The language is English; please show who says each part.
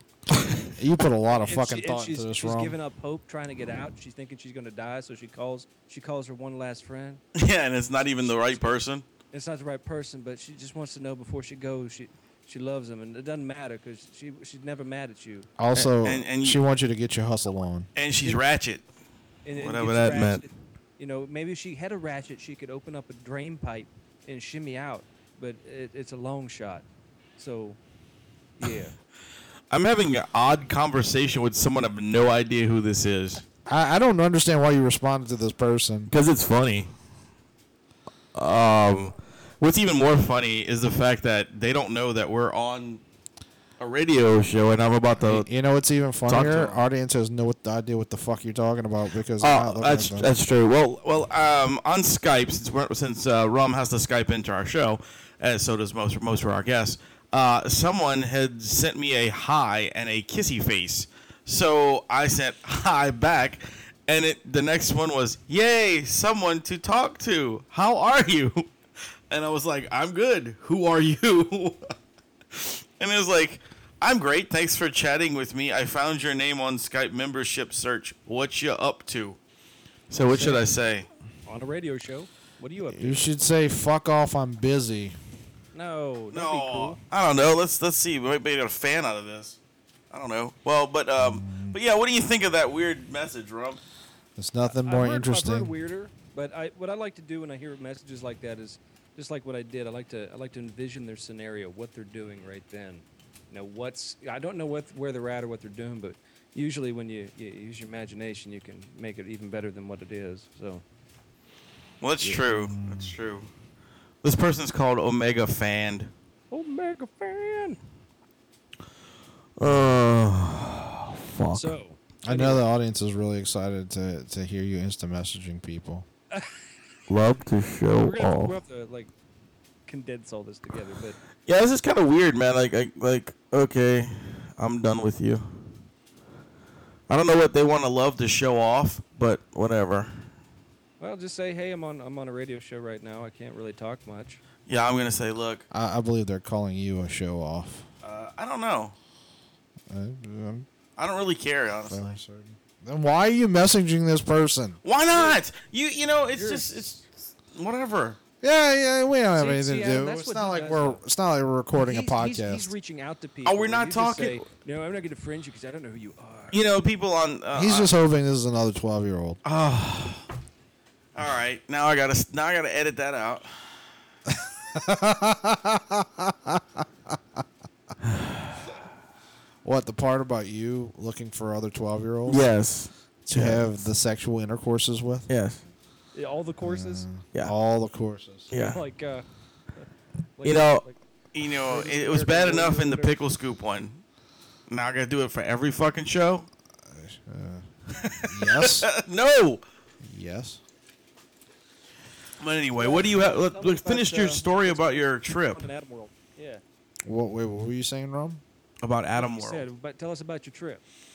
Speaker 1: You put a lot of
Speaker 2: And
Speaker 1: fucking
Speaker 2: she- and
Speaker 1: thought
Speaker 2: she's,
Speaker 1: into this,
Speaker 2: she's
Speaker 1: wrong.
Speaker 2: giving up hope, trying to get out. She's thinking she's gonna die, so she calls. She calls her one last friend.
Speaker 3: Yeah, and it's not even the right person.
Speaker 2: it's not the right person, but she just wants to know before she goes. She she loves him, and it doesn't matter because she she's never mad at you.
Speaker 1: Also,
Speaker 3: and- and you-
Speaker 1: she wants you to get your hustle on.
Speaker 3: And she's ratchet.
Speaker 2: And, and
Speaker 3: Whatever
Speaker 2: gets
Speaker 3: that
Speaker 2: ratchet-
Speaker 3: meant.
Speaker 2: You know, maybe if she had a ratchet, she could open up a drain pipe and shimmy out, but it, it's a long shot. So, yeah.
Speaker 3: I'm having an odd conversation with someone. I have no idea who this is
Speaker 1: I, I don't understand why you responded to this person.
Speaker 3: because it's funny. Um, What's even more funny is the fact that they don't know that we're on a radio show and I'm about to.
Speaker 1: You know what's even
Speaker 3: to
Speaker 1: funnier?
Speaker 3: him.
Speaker 1: Audience has no idea what the fuck you're talking about because they're not
Speaker 3: Oh,
Speaker 1: looking
Speaker 3: that's
Speaker 1: at them.
Speaker 3: that's true. Well, well, um, on Skype since we're, since uh, Rum has to Skype into our show, and so does most most of our guests. Uh, someone had sent me a hi and a kissy face, so I sent hi back, and it the next one was yay someone to talk to. How are you? And I was like, I'm good. Who are you? and it was like, "I'm great. Thanks for chatting with me. I found your name on Skype membership search. What you up to?" So what should I say?
Speaker 2: on a radio show. What are you up to?
Speaker 1: you should say "fuck off." I'm busy.
Speaker 2: No, that'd
Speaker 3: No,
Speaker 2: be cool.
Speaker 3: I don't know. Let's let's see. We might be able to fan out of this. I don't know. Well, but um, but yeah. What do you think of that weird message, Rump?
Speaker 1: It's nothing
Speaker 2: I've
Speaker 1: more
Speaker 2: heard- I've heard
Speaker 1: interesting.
Speaker 2: weirder, but I, what I like to do when I hear messages like that is just like what I did. I like to I like to envision their scenario, what they're doing right then. You know what's I don't know what where they're at or what they're doing, but usually when you, you use your imagination, you can make it even better than what it is. So
Speaker 3: Well, that's true. That's true. This person's called Omega Fan.
Speaker 2: Omega Oh, fan.
Speaker 3: Oh, fuck.
Speaker 2: So
Speaker 1: I know the audience is really excited to to hear you instant messaging people.
Speaker 3: Love to show
Speaker 2: we're gonna we'll have to like condense all this together, but
Speaker 3: Yeah, this is kind of weird, man. Like, like, like, okay, I'm done with you. I don't know what they want to love to show off, but whatever.
Speaker 2: well, just say hey, I'm on I'm on a radio show right now. I can't really talk much.
Speaker 3: Yeah, I'm gonna say, look,
Speaker 1: I, I believe they're calling you a show off.
Speaker 3: uh, I don't know.
Speaker 1: I- I'm
Speaker 3: I don't really care, honestly.
Speaker 1: fairly certain. Then why are you messaging this person?
Speaker 3: Why not? You, you know, it's
Speaker 2: You're-
Speaker 3: just, it's whatever.
Speaker 1: Yeah, yeah, we don't have
Speaker 2: See-
Speaker 1: anything
Speaker 2: see,
Speaker 1: to
Speaker 2: Adam,
Speaker 1: do.
Speaker 2: that's
Speaker 1: It's
Speaker 2: what
Speaker 1: not
Speaker 2: he
Speaker 1: like
Speaker 2: does,
Speaker 1: we're
Speaker 2: though.
Speaker 1: it's not like we're recording a
Speaker 2: He's-
Speaker 1: podcast.
Speaker 2: he's- He's, reaching out to people.
Speaker 3: Oh, we're not
Speaker 2: You just
Speaker 3: talking-
Speaker 2: say, no, I'm not going to friend you because I don't know who you are.
Speaker 3: You know, people on. Uh,
Speaker 1: He's just hoping this is another twelve year old.
Speaker 2: uh,
Speaker 3: All right, now I gotta, now I gotta edit that out.
Speaker 1: What the part about you looking for other twelve year olds
Speaker 3: Yes.
Speaker 1: to have the sexual intercourses with?
Speaker 3: Yes.
Speaker 2: Yeah, All the courses,
Speaker 1: Mm.
Speaker 3: Yeah.
Speaker 1: All the courses.
Speaker 3: Yeah.
Speaker 2: like, uh, like,
Speaker 3: You know-
Speaker 2: like,
Speaker 3: You know, it, it was bad enough in the pickle scoop one. Now I gotta do it for every fucking show.
Speaker 1: Yes.
Speaker 3: No.
Speaker 1: yes.
Speaker 3: But anyway, what do you have? Look,
Speaker 2: Tell me
Speaker 3: look, finish
Speaker 2: about,
Speaker 3: your
Speaker 2: uh,
Speaker 3: story about your
Speaker 2: on
Speaker 3: trip
Speaker 2: an Adam World. Yeah,
Speaker 1: What? Wait, what were you saying, Rom?
Speaker 3: about Adam
Speaker 2: you
Speaker 3: World.
Speaker 2: said. But tell us about your trip.